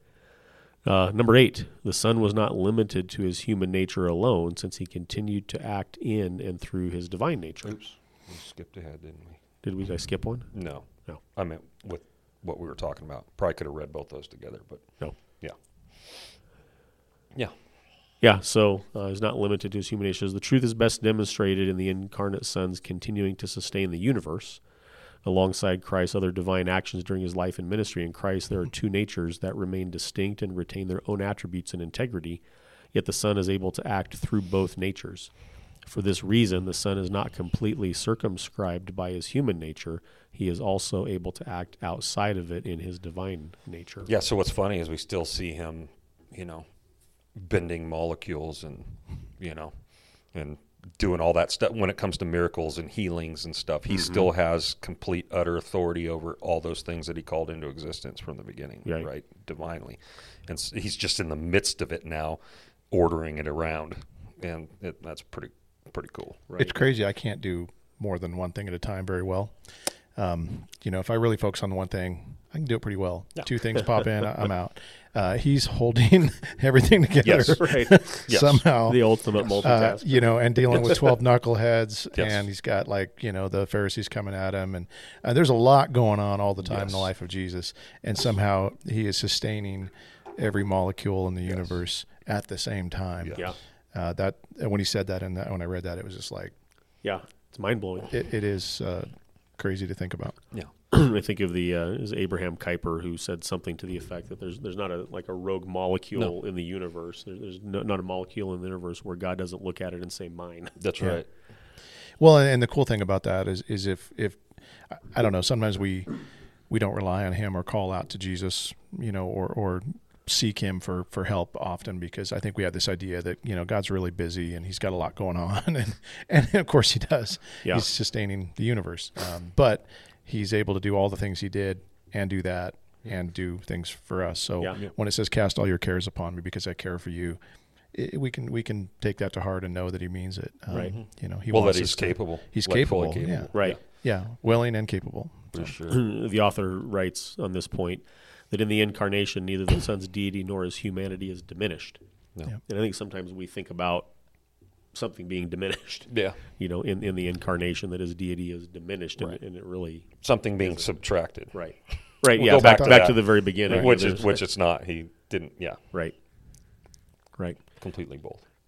Uh, number eight, the Son was not limited to his human nature alone, since he continued to act in and through his divine nature. Oops. We skipped ahead, didn't we? Did we? Did I skip one? No. No. I mean, with what we were talking about, probably could have read both those together, but No. yeah, yeah. Yeah, so uh, he's not limited to his human issues. The truth is best demonstrated in the incarnate Son's continuing to sustain the universe alongside Christ's other divine actions during his life and ministry. In Christ, there are two natures that remain distinct and retain their own attributes and integrity, yet the Son is able to act through both natures. For this reason, the Son is not completely circumscribed by his human nature. He is also able to act outside of it in his divine nature. Yeah. So what's funny is we still see him, you know, bending molecules and you know, and doing all that stuff when it comes to miracles and healings and stuff. He still has complete utter authority over all those things that he called into existence from the beginning, Right. Divinely, and s- he's just in the midst of it now, ordering it around, and it, that's pretty pretty cool. It's crazy. I can't do more than one thing at a time very well. Um, you know, if I really focus on one thing, I can do it pretty well. Two things pop in, I- I'm out. Uh, he's holding everything together Yes. Right. Yes. somehow. The ultimate uh, multitask. you know, and dealing with 12 knuckleheads, Yes. and he's got like, you know, the Pharisees coming at him. And uh, there's a lot going on all the time in the life of Jesus. And somehow he is sustaining every molecule in the universe at the same time. Yeah. Uh, that, and when he said that, and that, when I read that, it was just like, Yeah, it's mind blowing. it, it is uh, crazy to think about. Yeah. I think of the uh, is Abraham Kuyper who said something to the effect that there's there's not a like a rogue molecule in the universe. There, there's no, not a molecule in the universe where God doesn't look at it and say mine. That's right. Well, and, and the cool thing about that is, is if if I- I don't know, sometimes we we don't rely on him or call out to Jesus, you know, or or seek him for for help often because I think we have this idea that you know God's really busy and he's got a lot going on, and and of course he does. Yeah. He's sustaining the universe, um, but he's able to do all the things he did and do that and do things for us. So Yeah. when it says cast all your cares upon me because I care for you. It, we can we can take that to heart and know that he means it. Um, Right. You know he well, that wants he's us to- capable. He's Like, fully capable. Yeah. Right. Yeah. Willing and capable. For sure. the author writes on this point that in the incarnation, neither the Son's deity nor his humanity is diminished. No. Yeah. And I think sometimes we think about something being diminished. Yeah. You know, in, in the incarnation, that his deity is diminished, and, and it really Something being subtracted. right, right, We'll yeah. go Back, back back, to to, that. the very beginning, Which There's- is which it's not. He didn't. Yeah. right, right. Completely both.